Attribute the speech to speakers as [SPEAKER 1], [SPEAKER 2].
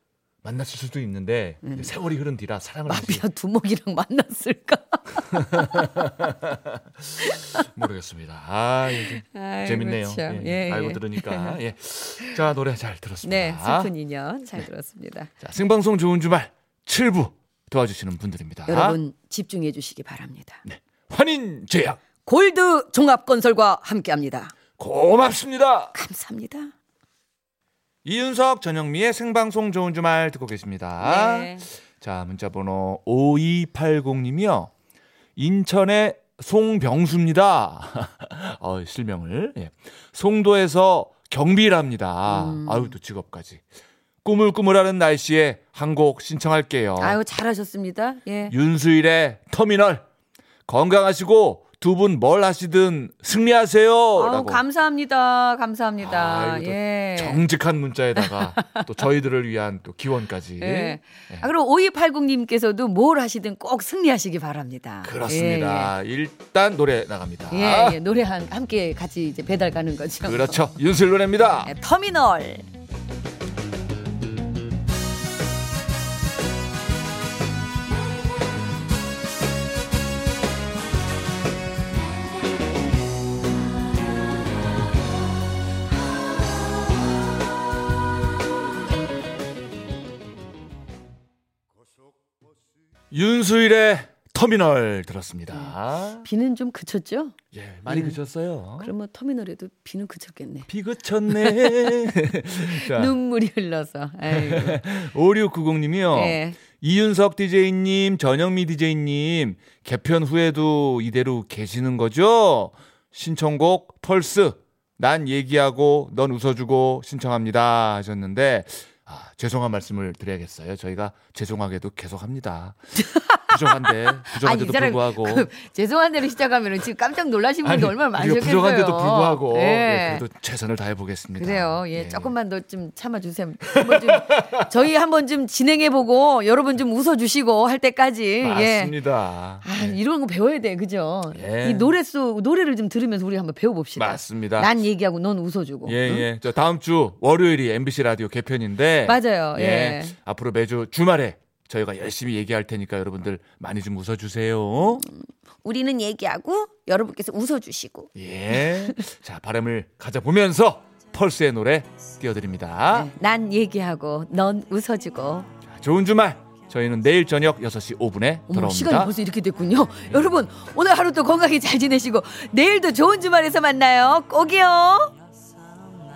[SPEAKER 1] 만났을 수도 있는데 이제 세월이 흐른 뒤라 사랑을 다시
[SPEAKER 2] 음. 마피아 두목이랑 만났을까?
[SPEAKER 1] 모르겠습니다. 아 요즘
[SPEAKER 2] 아이고,
[SPEAKER 1] 재밌네요.
[SPEAKER 2] 참.
[SPEAKER 1] 예,
[SPEAKER 2] 예,
[SPEAKER 1] 알고
[SPEAKER 2] 예.
[SPEAKER 1] 들으니까 예. 자 노래 잘 들었습니다.
[SPEAKER 2] 네, 슬픈 인연 잘 들었습니다.
[SPEAKER 1] 네. 자, 생방송 좋은 주말 7부 도와주시는 분들입니다.
[SPEAKER 2] 여러분 집중해 주시기 바랍니다.
[SPEAKER 1] 네. 환인 제약
[SPEAKER 2] 골드 종합건설과 함께합니다.
[SPEAKER 1] 고맙습니다.
[SPEAKER 2] 감사합니다.
[SPEAKER 1] 이윤석 전영미의 생방송 좋은 주말 듣고 계십니다.
[SPEAKER 2] 네.
[SPEAKER 1] 자, 문자 번호 5280님이요. 인천의 송병수입니다. 어, 실명을. 예. 송도에서 경비랍니다.
[SPEAKER 2] 음.
[SPEAKER 1] 아유, 또 직업까지. 꾸물꾸물하는 날씨에 한 곡 신청할게요.
[SPEAKER 2] 아유 잘하셨습니다.
[SPEAKER 1] 네.
[SPEAKER 2] 예.
[SPEAKER 1] 윤수일의 터미널. 건강하시고 두 분 뭘 하시든 승리하세요.
[SPEAKER 2] 아우
[SPEAKER 1] 라고.
[SPEAKER 2] 감사합니다. 감사합니다.
[SPEAKER 1] 아, 이거 또
[SPEAKER 2] 예.
[SPEAKER 1] 정직한 문자에다가 또 저희들을 위한 또 기원까지.
[SPEAKER 2] 예. 아, 그리고 5280님께서도 뭘 하시든 꼭 승리하시기 바랍니다.
[SPEAKER 1] 그렇습니다. 일단 노래 나갑니다.
[SPEAKER 2] 예, 예. 예, 예. 노래 한, 함께 같이 이제 배달 가는 거죠.
[SPEAKER 1] 아. 그렇죠. 윤슬 노래입니다.
[SPEAKER 2] 예, 터미널.
[SPEAKER 1] 윤수일의 터미널 들었습니다.
[SPEAKER 2] 비는 좀 그쳤죠?
[SPEAKER 1] 예, 많이 그쳤어요.
[SPEAKER 2] 그러면 터미널에도 비는 그쳤겠네.
[SPEAKER 1] 비 그쳤네. 자,
[SPEAKER 2] 눈물이 흘러서. 아이고.
[SPEAKER 1] 5690님이요.
[SPEAKER 2] 예.
[SPEAKER 1] 이윤석 DJ님, 전영미 DJ님, 개편 후에도 이대로 계시는 거죠? 신청곡 펄스, 난 얘기하고 넌 웃어주고 신청합니다 하셨는데, 아, 죄송한 말씀을 드려야겠어요. 저희가 죄송하게도 계속합니다. 부족한데,
[SPEAKER 2] 아니, 이
[SPEAKER 1] 부족한데도
[SPEAKER 2] 사람
[SPEAKER 1] 불구하고.
[SPEAKER 2] 그, 죄송한데로 시작하면 지금 깜짝 놀라신 분도 얼마나
[SPEAKER 1] 아니,
[SPEAKER 2] 많으셨겠어요.
[SPEAKER 1] 부족한데도 불구하고
[SPEAKER 2] 예.
[SPEAKER 1] 예, 그래도 최선을 다해 보겠습니다.
[SPEAKER 2] 그래요. 예, 조금만 더 좀 참아주세요. 한번 좀 저희 한번 좀 진행해보고 여러분 좀 웃어주시고 할 때까지. 예.
[SPEAKER 1] 맞습니다.
[SPEAKER 2] 아, 이런 거 배워야 돼, 그죠?
[SPEAKER 1] 네. 예.
[SPEAKER 2] 이 노래 속 노래를 좀 들으면서 우리 한번 배워봅시다.
[SPEAKER 1] 맞습니다.
[SPEAKER 2] 난 얘기하고 넌 웃어주고.
[SPEAKER 1] 예, 예. 저 다음 주 월요일이 MBC 라디오 개편인데.
[SPEAKER 2] 맞아요. 예.
[SPEAKER 1] 앞으로 매주 주말에 저희가 열심히 얘기할 테니까 여러분들 많이 좀 웃어주세요.
[SPEAKER 2] 우리는 얘기하고 여러분께서 웃어주시고.
[SPEAKER 1] 예. 자, 바람을 가져보면서 펄스의 노래 띄워드립니다.
[SPEAKER 2] 네, 난 얘기하고 넌 웃어주고.
[SPEAKER 1] 자, 좋은 주말. 저희는 내일 저녁 6시 5분에
[SPEAKER 2] 어머,
[SPEAKER 1] 돌아옵니다.
[SPEAKER 2] 시간이 벌써 이렇게 됐군요. 여러분 오늘 하루도 건강히 잘 지내시고 내일도 좋은 주말에서 만나요. 꼭이요.